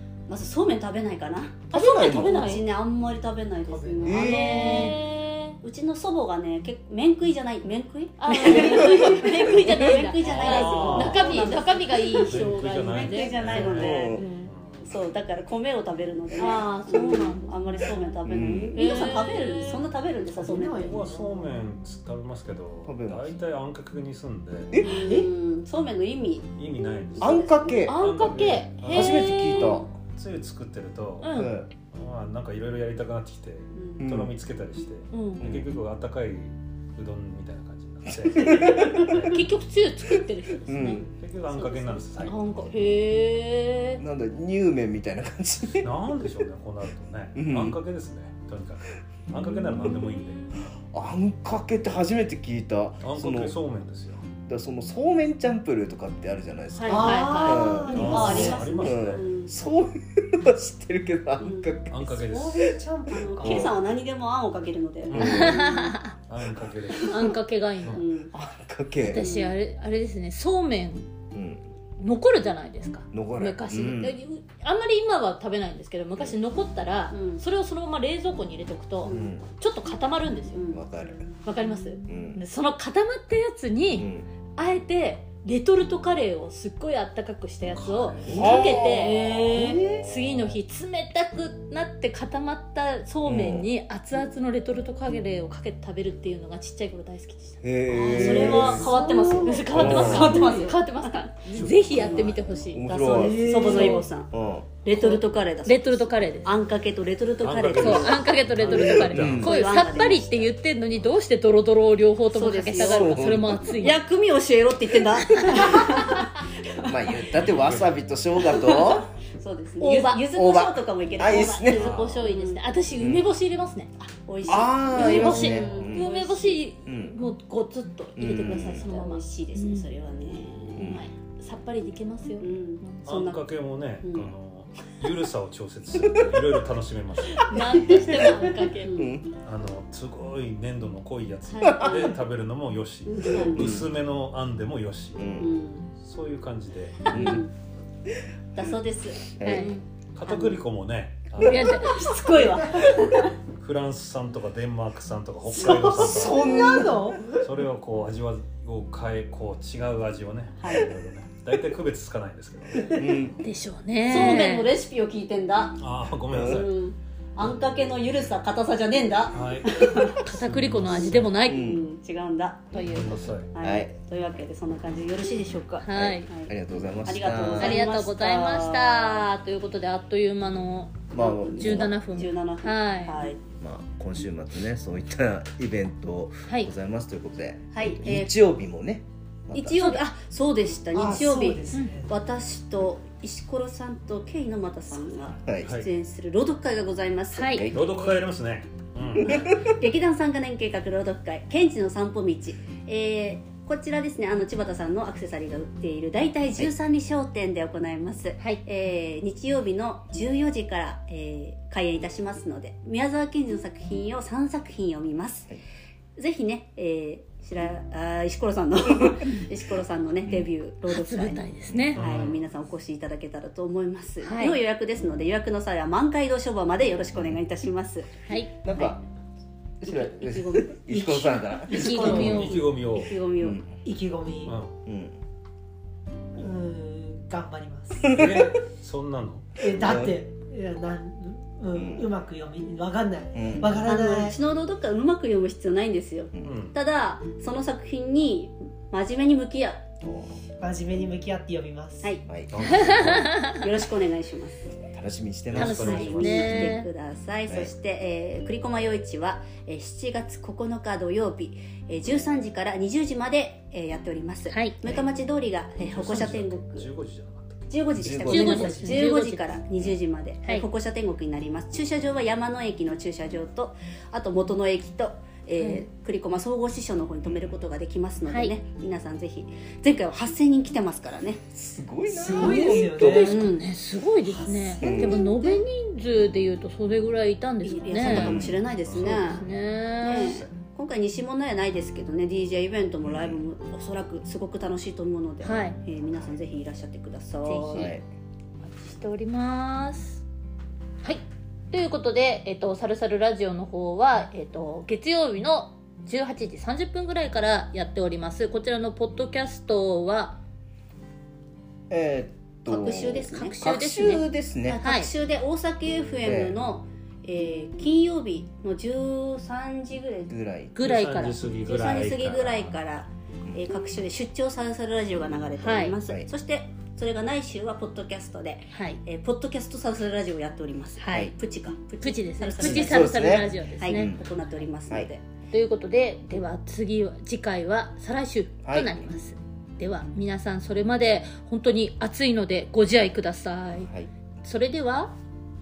まずそうめん食べないかなあそうめん食食べべうなちいねあんまり食べないです食べないねへーうちの祖母がね結構麺食いじゃない麺食いあー麺食いじゃないん 麺だ食いじゃないあー中身中身がいい麺人食いがじゃないいい麺食いじゃねないのでうんそうだから米を食べるのでねああそうなんだあんまりそうめん食べないうん皆さん食べへるーそんな食べるんですかそうめんっそてう僕はそうめん食べますけど食べます大体あんかけにすんでえうんそうめんの意味意味ないんですよあんかけあんかけへ初ー初めて聞いたつゆ作ってると、うんうんまあ、なんかいろいろやりたくなってきてうんとろみつけたりして、うん、で結局あったかいうどんみたいな感じになって結局つゆ作ってる人ですね、結局あんかけになるんです最あんか後へえなんだ乳麺みたいな感じ なんでしょうねこうなるとうんねあんかけですねとにかくあんかけなら何でもいいんであんかけって初めて聞いたあんそかのけそうめんですよだそのそうめんチャンプルーとかってあるじゃないですか、はいあーうんあありますありますねうんそういうのは知ってるけどあんかけ、あんかけでそうすめんチャンプルーかケイさんは何でもあんをかけるので、んあんかけですあんかけがいいなうんあんかけ、私あれあれですねそうめんうん、残るじゃないですか残る昔、うんであんまり今は食べないんですけど昔残ったら、うんそれをそのまま冷蔵庫に入れておくと、うんちょっと固まるんですよわかるわかりますうん、その固まったやつうに、ん、あえてレトルトカレーをすっごいあったかくしたやつをかはいけへて次の日冷たくなって固まったそうめんに熱々のレトルトカレーをかけて食べるっていうのがちっちゃい頃大好きでしたへえそれは変わってますよ変わってます変わってます変よわってますかぜひやってみてほしい面だ白そういです祖母のイボさんうレトルトカレーだそうレトルトカレーですあんかけとレトルトカレーそだそううあんかけとレトルトカレー、うんこういうさっぱりって言ってんのにどうしてドロドロを両方ともかけたがるのそうですよそれも熱い薬味教えろって言ってんだんまあ言ったってわさびと生 姜と そうです大ね葉ゆずゆず胡椒とかもいけるあいいっすね大柚葉子胡椒いいですね私梅干し入れますね、美味しいああ梅いま干すし、ねん梅干しうんもうごつっと入れてください、うんそのまま美味しいですねそれはねうんはいさっぱりできますよ、うんあそんんなかけもね、うんあのゆるさを調節するいろいろ楽しめます なんてしてもあんかけ、うんうんあのすごい粘度の濃いやつでは食べるのもよし、うん薄めのあんでもよし、ううんんそういう感じで うんだそうですははいい片栗粉もねあいやのでしつこいわフランス産とかデンマーク産とか北海道産とかそそんなのれをこう味わいを変えこう違う味をねはいろろね大体区別つかないんですけど、ね、うんでしょうねそうめんのレシピを聞いてんだああごめんなうさい、んあんかけのゆるさ硬さじゃねえんだはい片栗粉の味でもなうい、うんん違うんだといごめんうなさいはいというわけでそんな感じでよろしいでしょうかはい、ありがとうございましたありがとうござあいりがとうございましたということであっという間のまあ17分17は分いはいまあ今週末ねそういったイベントはいございますということではいえー日曜日もねまた日曜日あそうでした日曜あそう日ですね私と石ころさんとケイのまたさんがはいはい出演する朗読会がございます、はいはい朗読会やりますね、 うん、劇団三カ年計画朗読会「ケンチの散歩道」えーこちらですねあの千葉田さんのアクセサリーが売っている大体13里商店で行います、はいえー日曜日の14時から、えー開演いたしますので宮沢賢治の作品を3作品読みます、はいぜひね、えーしらあー石ころさんの石ころさんのねデビュー朗初読舞会台ですねはい、うん皆さんお越しいただけたらと思います、はいの予約ですので予約の際は満開堂書房までよろしくお願いいたしますはいなんかしら意気込み石川さんから意気込みを意気込みを意、気込みうを、ん意気込みうんうーん頑張りますうん、えそんなのえだっていやなんうんうんうまく読みわかんなういんわかあらのなういちの朗読会うまく読む必要ないんですようんただその作品に真面目に向き合う真面目に向き合って読みますはいはいよろしくお願いします楽しみにしてま楽すしみはですい、見に来ねてください、はいそして、えー、栗駒陽一は、えー、7月9日土曜日、えー、13時から20時まで、えー、やっております、はい六日町通りが、えー、歩行者天国15時じゃなかったっけ15時でした15ごめんなさい15時15時から20時まで、はい歩行者天国になります駐車場は山の駅の駐車場とあと元の駅と、えー栗駒総合支所の方に止めることができますのでね、はい皆さんぜひ前回は8000人来てますからねすごいなすごいですよね本当すかねすごいですねうんでも延べ人数でいうとそれぐらいいたんですよいらっしゃったかねもしれないですねねね今回西物やないですけどね DJ イベントもライブもおそらくすごく楽しいと思うので、はいえー皆さんぜひいらっしゃってくださいぜひはいお待ちしておりますはいということで、えっと、サルサルラジオの方は、えっと、月曜日の18時30分ぐらいからやっておりますこちらのポッドキャストはえーっと隔週ですね隔週隔ですね週であすねはい各週で大崎 FM の、えー金曜日の13時ぐらいぐらいぐらいから13時過ぎぐら13いから時過ぎぐらいから、えー各週で出張サルサルラジオが流れております、はいはいそしてそれがない週はポッドキャストで、はいえーポッドキャストサルサルラジオをやっております、はいプチかププチですねサプルサルチラジサルサルラジオですオはい、ね行っておりますので、はということででは次は次回は再来週となります、では皆さんそれまで本当に暑いのでご自愛くださいはいそれでは